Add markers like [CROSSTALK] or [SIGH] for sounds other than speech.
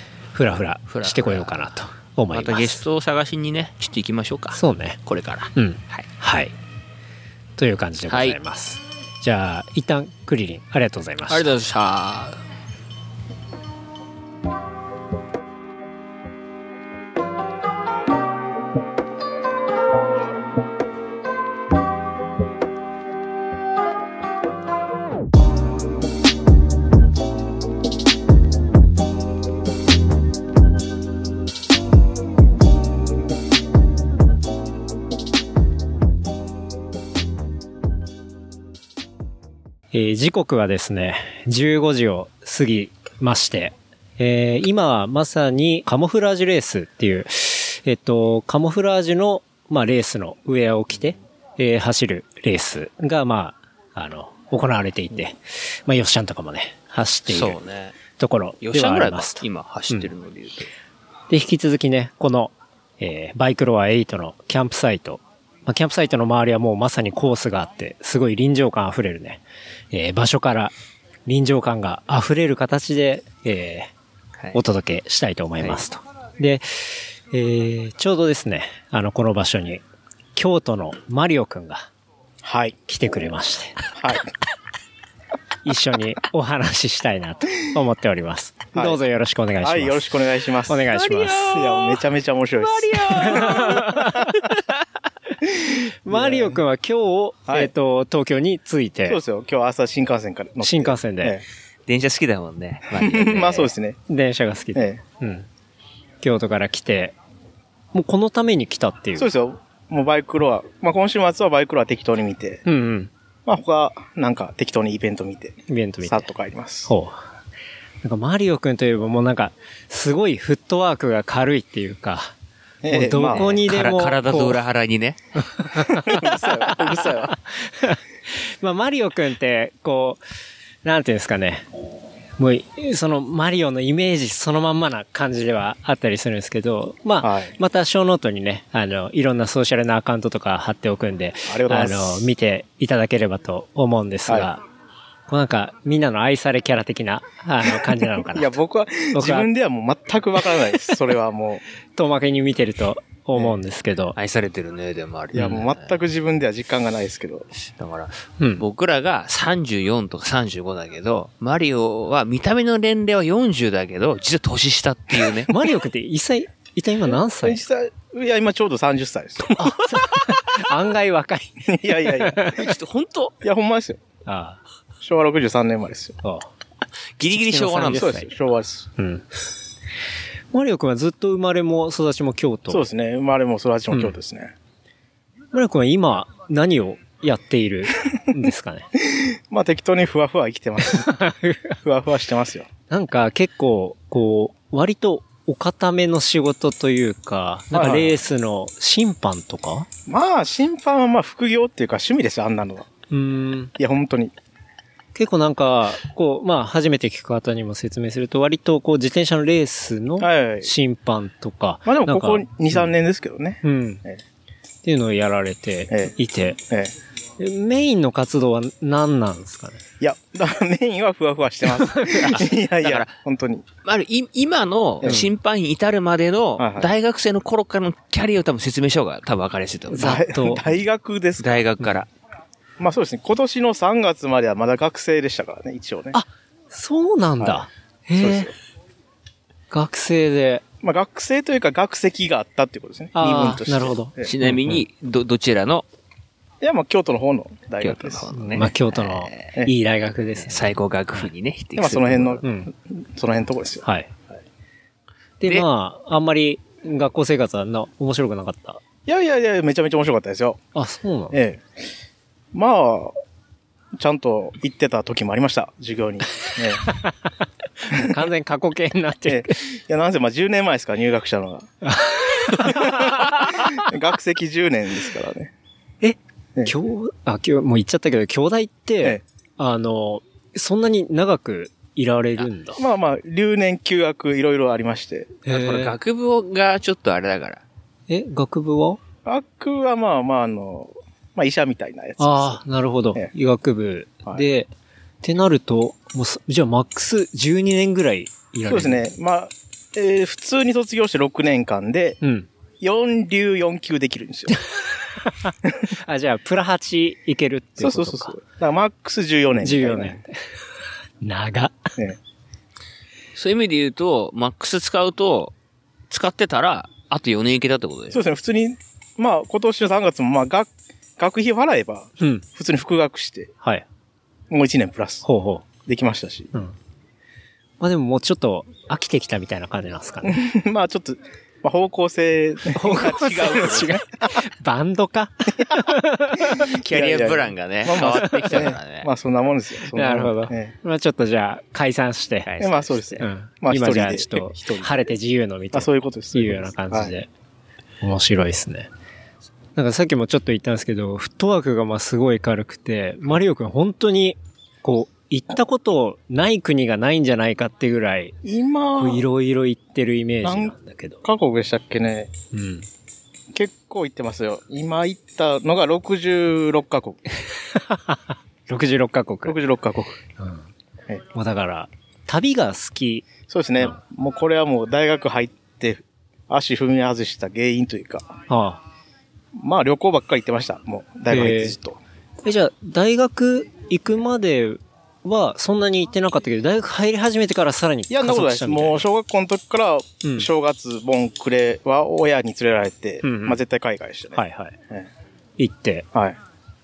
ふらふらふらしてこようかなと思いまますたゲストを探しにねちょっと行きましょうかそうねこれからうんはいはいという感じでございます、じゃあ一旦クリリンありがとうございましたありがとうございましたえー時刻はですね、15時を過ぎまして、えー今はまさにカモフラージュレースっていう、えっと、カモフラージュの、まあ、レースのウェアを着て、えー走るレースが、まあ、あの、行われていて、まあ、ヨッシャンとかもね、走っているそうねところで吉田はぐあらりいかますと。今走ってるので言うと、で、引き続きね、この、えーバイクロア8のキャンプサイト、まあ、キャンプサイトの周りはもうまさにコースがあって、すごい臨場感あふれるね、えー場所から臨場感があふれる形で、えーはいお届けしたいと思いますと。で、えーちょうどですね、あの、この場所に、京都のマリオくんがはい。来てくれまして、はい。 [LAUGHS] 一緒にお話ししたいなと思っております。はいどうぞよろしくお願いします。はい、よろしくお願いします。お願いします。いや、めちゃめちゃ面白いです。マリオくんは今日、はいえっ、と、東京に着いてそう、ですよ。今日朝新幹線から乗って新幹線で、電車好きだもんねえ [LAUGHS] [LAUGHS] えまあそうですすね。電車が好きで、えうん。京都から来て、もうこのために来たっていえう。そうですよ。もうバイクロア。まあ今週末はバイクロア適当に見て、うんうん。まあ他、なんか適当にイベント見て、イベント見てさっ。と帰ります。ほう。なんかマリオくんといえばもうなんか、すごいフットワークが軽いっていうか、ええもうどこにでも、から体ことう裏腹にねうるさいわ。うるさい [LAUGHS] わ。まあ、マリオくんって、こう、なんていうんですかね。もう、そのマリオのイメージそのまんまな感じではあったりするんですけど、まあ、はいまた小ノートにね、あの、いろんなソーシャルなアカウントとか貼っておくんで、ありがとうございますの、見ていただければと思うんですが、はこうなんか、みんなの愛されキャラ的な、あの、感じなのか [LAUGHS] いな。や、僕は自分ではもう全くわからないです。それはも遠巻きに見てると思うんですけど、愛されてるねでもあるう。いや、もう全く自分では実感がないですけど。だから、うん。僕らが34とか35だけど、マリオは見た目の年齢は40だけど、実は年下っていう [LAUGHS] ねマリオくんって一切、一体今何 [LAUGHS] 歳実際、いや、今ちょうど30歳 [LAUGHS] です。案外若い。いやいやいや。いちょっと本当や、ほんまですよ。あ昭和63年前ですよ。あ、そう。ギリギリ昭和なんですそよ。うですよ。昭和です。うん。マリオくんはずっと生まれも育ちも京都。そうですね。生まれも育ちも京都ですね。マリオくんは今何をやっているんですか [LAUGHS] ね。まあ適当にふわふわ生きて [LAUGHS] ます。ふわふわしてますよ。なんか結構、こう、割とお固めの仕事というか、なんかレースの審判とかまあ審判はまあ副業っていうか趣味ですよ、あんなのは。うーん。いや、本当に。結構なんか、こう、まあ初めて聞く方にも説明すると、割とこう自転車のレースのはいはい。審判とか。まあでもここなん2か、 3年ですけどね。うん。ええっていうのをやられていて、ええ。メインの活動は何なんですかねいや、だからメインはふわふわしてます。いやだいかやら、本当に。まあ、い今のうん審判に至るまでのはいはい大学生の頃からのキャリアを多分説明した方が多分分かりやすいと思う。ざっと [LAUGHS] 大学ですか。大学から。まあそうですね。今年の3月まではまだ学生でしたからね、一応ね。あそうなんだ。へそうえですよ。学生で。まあ学生というか学籍があったっていうことですね。身あー分として。なるほどええちなみに、ど、どちらのいや、まあ京都の方の大京学都でのす。方のね。まあ、京都のええいい大学ですね。最高学府にね、匹でま敵あすそるの辺の、うん。その辺のとこですよ。はい。で、でまあ、あんまり学校生活はな、面白くなかった。いやいやいや、めちゃめちゃ面白かったですよ。あ、そうなのええ。まあ、ちゃんと行ってた時もありました、授業に。え完全に過去形になっ [LAUGHS] ええてえいや、なんせまあ10年前ですから、入学したの [LAUGHS] が。学籍10年ですからね。える。今日、あ、今日、もう言っちゃったけど、兄弟って、えあの、そんなに長くいられるんだえ。まあまあ、留年休学いろいろありまして。あのほらへえ学部がちょっとあれだから。え、学部は学はまあまあ、あの、まあ医者みたいなやつです。ああ、なるほどえ。医学部はいで、ってなると、もうす、じゃあマックス12年ぐらいいらそれる。うですね。まあ、えー普通に卒業して6年間で、うん。 4流4級できるんですよ。あ、じゃあ、プラ8いけるっていうそうことそうか。そうそう。だからマックス14年。 14年。。長っ。ね、そういう意味で言うと、マックス使うと、使ってたら、あと4年いけたってことでそうですね、普通に、まあ今年の3月も、まあ学、学費払えば、うん。普通に復学して、はい。もう1年プラスほうほできましたし。 [LAUGHS] う。うん。まあでももうちょっと飽きてきたみたいな感じなんですかね。まあちょっと、まあ、 [LAUGHS] 方向性が違う。方向性違う。 [LAUGHS] バンドかす。キャリアプランがね、変わってきたからね。まあそんなもんですよ。そんなるもほんどえ。まあちょっとじゃあ、解散して。ええまあそうですね。うん。まあ一今人じゃで。あちょっと、一人で晴れて自由のみたいあなそういうことです。いうような感じはいで。面白いですね。なんかさっきもちょっと言ったんですけど、フットワークがまあすごい軽くて、マリオくん本当に、こう、行ったことない国がないんじゃないかってぐらい、今、いろいろ行ってるイメージなんだけど。韓国でしたっけね。うん。結構行ってますよ。今行ったのが66カ国。 66カ国。 66カ国。うんはいもうだから、旅が好き。そうですねうん。もうこれはもう大学入って足踏み外した原因というか、ああまあ旅行ばっかり行ってました。もう大学入ってずっと。え、じゃあ、大学行くまでは、そんなに行ってなかったけど、大学入り始めてからさらにいや、そん加なこ速とないしたです。みたいな。もう小学校の時からうん、正月、盆、暮れは親に連れられて、うんうんまあ絶対海外でしたね。はいはい。え行って。え。はい。